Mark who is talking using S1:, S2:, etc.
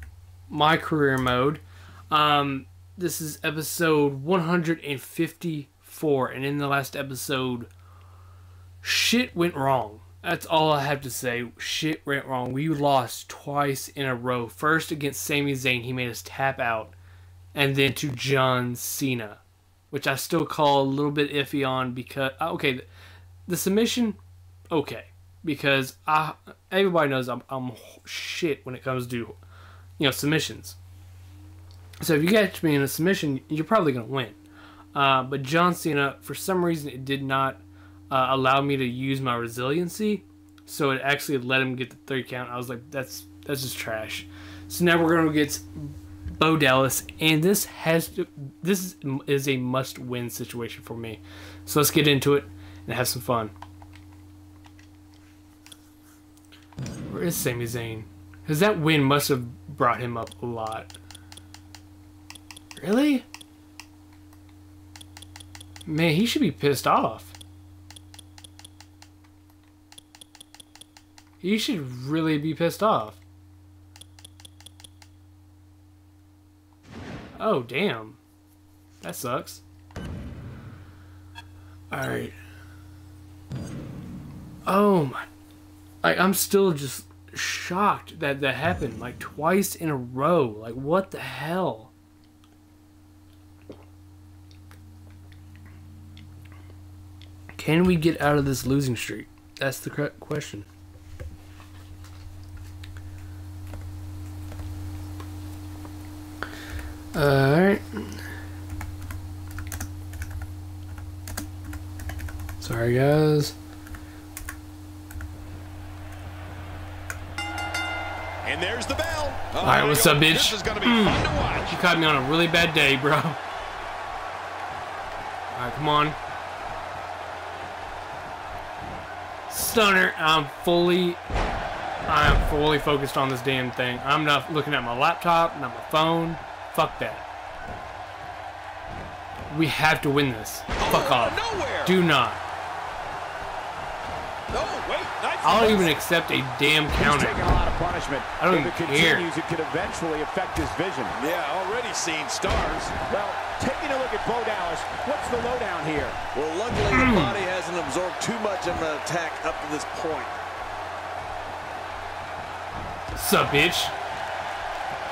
S1: My Career Mode. Um, this is episode 154, and in the last episode, shit went wrong. That's all I have to say. Shit went wrong. We lost twice in a row. First against Sami Zayn, he made us tap out, and then to John Cena which I still call a little bit iffy on because uh, okay, the submission, okay, because I everybody knows I'm I'm shit when it comes to you know submissions. So if you catch me in a submission, you're probably gonna win. Uh, but John Cena, for some reason, it did not uh, allow me to use my resiliency, so it actually let him get the three count. I was like, that's that's just trash. So now we're gonna get Bo Dallas, and this has to, this is a must-win situation for me. So let's get into it and have some fun. Where is Sami Zayn? Because that win must have brought him up a lot. Really? Man, he should be pissed off. He should really be pissed off. Oh, damn. That sucks. Alright. Oh my. Like, I'm still just shocked that that happened, like, twice in a row. Like, what the hell? Can we get out of this losing streak? That's the question. Alright. Sorry, guys.
S2: And there's the bell.
S1: Oh, All right, what's up, bitch? This is gonna be mm. fun to watch. You caught me on a really bad day, bro. All right, come on. Stunner. I'm fully, I'm fully focused on this damn thing. I'm not looking at my laptop, not my phone. Fuck that. We have to win this. Fuck off. Nowhere. Do not.
S2: No, wait. Nice
S1: I'll even accept a damn counter.
S3: He's a lot of punishment.
S1: I don't
S3: if it
S1: care.
S3: continues, it could eventually affect his vision.
S2: Yeah, already seen stars.
S3: Well, taking a look at Bo Dallas, what's the lowdown here?
S2: Well, luckily the body hasn't absorbed too much of an attack up to this point.
S1: Sup, bitch?